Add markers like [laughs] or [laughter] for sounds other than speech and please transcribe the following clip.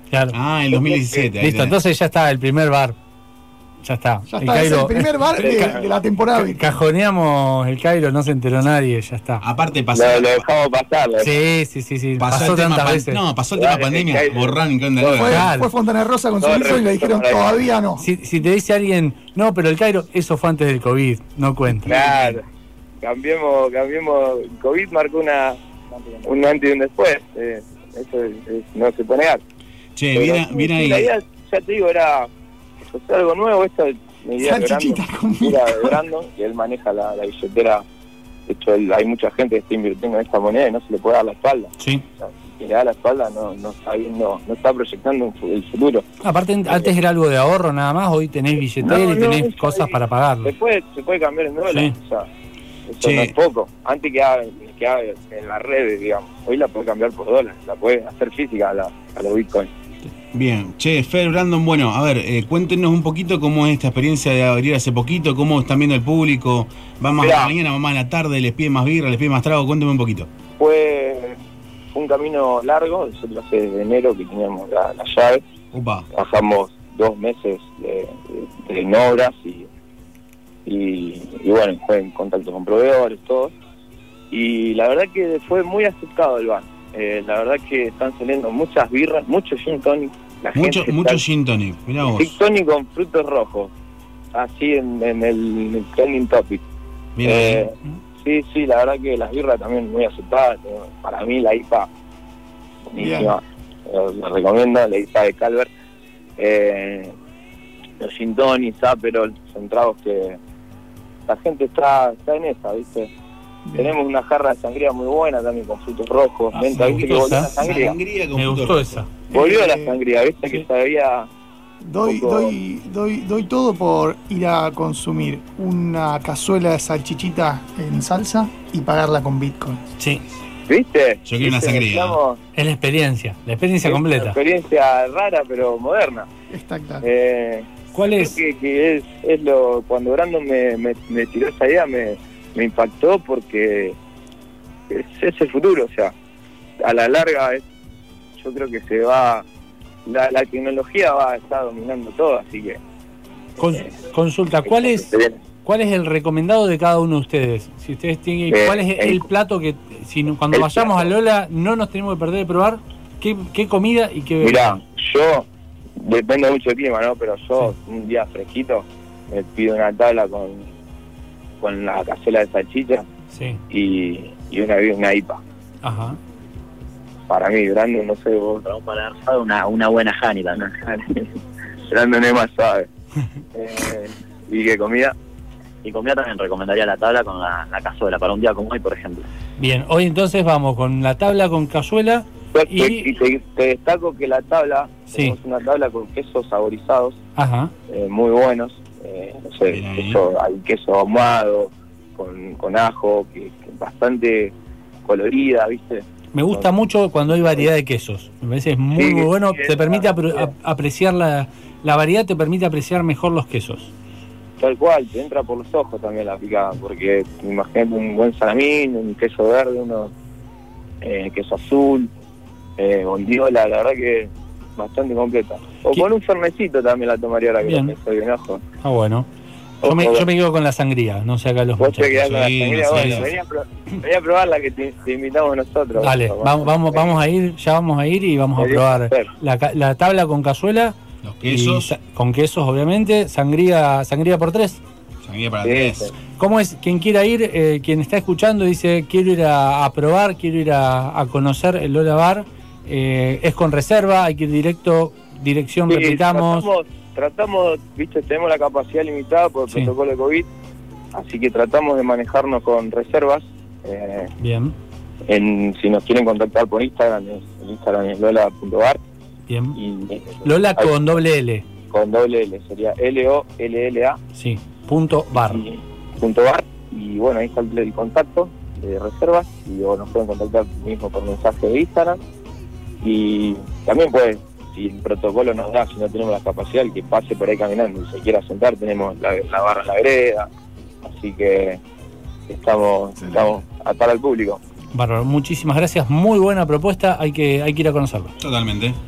claro. Ah, en 2017. ahí Listo, tenés. entonces ya está, el primer bar. Ya está. Ya El está, es Cairo- el primer bar de, de la temporada. Cajoneamos el Cairo, no se enteró nadie, ya está. Aparte pasó, lo, lo dejamos pasar lo Sí, sí, sí, sí. pasó, Pasó, el tema pan- veces. No, pasó el tema Dale, pandemia, Cairo. borrán onda Fue- Claro. fue Fontana Rosa con su hijo y le dijeron todavía no. Si, si te dice alguien, no, pero el Cairo, eso fue antes del COVID, no cuenta. Claro, cambiemos, cambiemos. COVID marcó una, un antes y un después. eh, eso es- es- no se puede negar. Che, sí, La ahí. idea, ya te digo, era pues, algo nuevo. Esto mi idea de Brandon, de Brandon, que él maneja la, la billetera. De hecho, él- hay mucha gente que está invirtiendo en esta moneda y no se le puede dar la espalda. Sí. O sea, si le da la espalda, no, no está viendo, no está proyectando el futuro. Aparte, antes era algo de ahorro nada más, hoy tenés billetera No, y tenés cosas para pagarlo. Se puede, se puede cambiar en dólares, Sí. o sea, eso no es poco. Antes que haga, que haga en las redes, digamos. Hoy la puede cambiar por dólares, la puede hacer física a, la, a los bitcoins. Bien, che, Fer, Brandon, bueno, a ver, eh, cuéntenos un poquito cómo es esta experiencia de abrir hace poquito, cómo están viendo el público, va más a Mirá. la mañana, va más a la tarde, les pide más birra, les pide más trago, cuénteme un poquito. Fue, fue un camino largo, nosotros hace de enero que teníamos la, la llave, dos meses de, de- en obras y, y, y bueno, fue en contacto con proveedores, todo. Y la verdad que fue muy aceptado el bar. Eh, la verdad que están saliendo muchas birras, muchos gin tonic. La mucho, gente mucho está- gin tonic, mirá vos, Gin tonic con frutos rojos, así en, en el, en el trending topic. mirá, Eh, sí, sí, la verdad que las birras también muy aceptadas. Eh, Para mí la IPA, buenísima. Eh, la recomiendo, la IPA de Calvert. Eh, los gin tonics, Aperol, son tragos que la gente está, está en esa, ¿viste? Tenemos una jarra de sangría muy buena también con frutos rojos. Ah, ¿viste que volvió la sangría? Sangría con Me gustó esa. Volvió Eh, la sangría, ¿viste? sí. Que sabía... Doy, poco- doy, doy, doy todo por ir a consumir una cazuela de salchichita en salsa y pagarla con Bitcoin. Sí, ¿Viste? Yo quiero una sangría. Es la experiencia, la experiencia es Una completa. experiencia rara pero moderna. Está claro. Eh, ¿Cuál creo es? que, que es, es lo cuando Brandon me, me, me tiró esa idea me, me impactó porque es, es el futuro, o sea, a la larga es, yo creo que se va la, la tecnología va a estar dominando todo, así que Con- consulta, ¿cuál es. ¿cuál es el recomendado de cada uno de ustedes? Si ustedes tienen, Eh, ¿cuál es el, el- plato que si cuando vayamos plato. a Lola no nos tenemos que perder de probar? ¿Qué, qué comida y qué Mirá, bebida? yo depende mucho del clima, ¿no? Pero yo un día fresquito me pido una tabla con con la cazuela de salchicha Sí, y, y una, una IPA. ajá. para mí, Brandon, no sé vos. Pero para dar suave, una, una buena Hani también. [laughs] Brandon es más suave. [laughs] Eh, ¿Y qué comida? Y comida también recomendaría la tabla con la, la cazuela, para un día como hoy, por ejemplo. Bien, hoy entonces vamos con la tabla con cazuela. Pues, Y- te- Y te, te destaco que la tabla, Sí. tenemos una tabla con quesos saborizados Ajá. eh, muy buenos. Eh, no sé, Bien queso, hay queso ahumado, con, con ajo, que, que bastante colorida, ¿viste? Me gusta mucho cuando hay variedad de quesos. Me parece muy, Sí, muy bueno. sí, Te permite apreciar la, la variedad, te permite apreciar mejor los quesos. Tal cual, te entra por los ojos también la picada, porque imagínate un buen salamín, un queso verde, uno eh, queso azul, eh, bondiola, la verdad que bastante completa. O ¿Qué- con un fernecito también la tomaría ahora que Bien. ojo. Ah, bueno. Yo me, yo me quedo con la sangría, no sé acá los Vos te muchachos. quedás con la Sí, sangría, sí, bueno, sí. vení a, probar la que te, te invitamos nosotros. Dale, Vamos, vamos, vamos, a ir, ya vamos a ir y vamos a probar la, la tabla con cazuela Los quesos, con quesos, obviamente, sangría, sangría por tres. sangría para Sí, tres. ¿Cómo es? Quien quiera ir, eh, quien está escuchando dice, quiero ir a, a probar, quiero ir a, a conocer el Lola Bar. Eh, es con reserva, hay que ir directo, dirección, Sí, repitamos. Tratamos, tratamos, viste, tenemos la capacidad limitada por el Sí. protocolo de COVID, así que tratamos de manejarnos con reservas. Eh, Bien, en, si nos quieren contactar por Instagram, el Instagram es lola.bar bien. y Lola Ay. con doble L, con doble L, sería L-O-L-L-A sí, punto bar. y punto bar. Y bueno, ahí está el, el contacto de reservas y o nos pueden contactar mismo por mensaje de Instagram. Y también pues, si el protocolo nos da, si no tenemos la capacidad, el que pase por ahí caminando y se quiera sentar, tenemos la, la barra en la vereda. Así que estamos, Excelente. estamos a para el público. Bárbaro, muchísimas gracias, muy buena propuesta, hay que, hay que ir a conocerlo. Totalmente.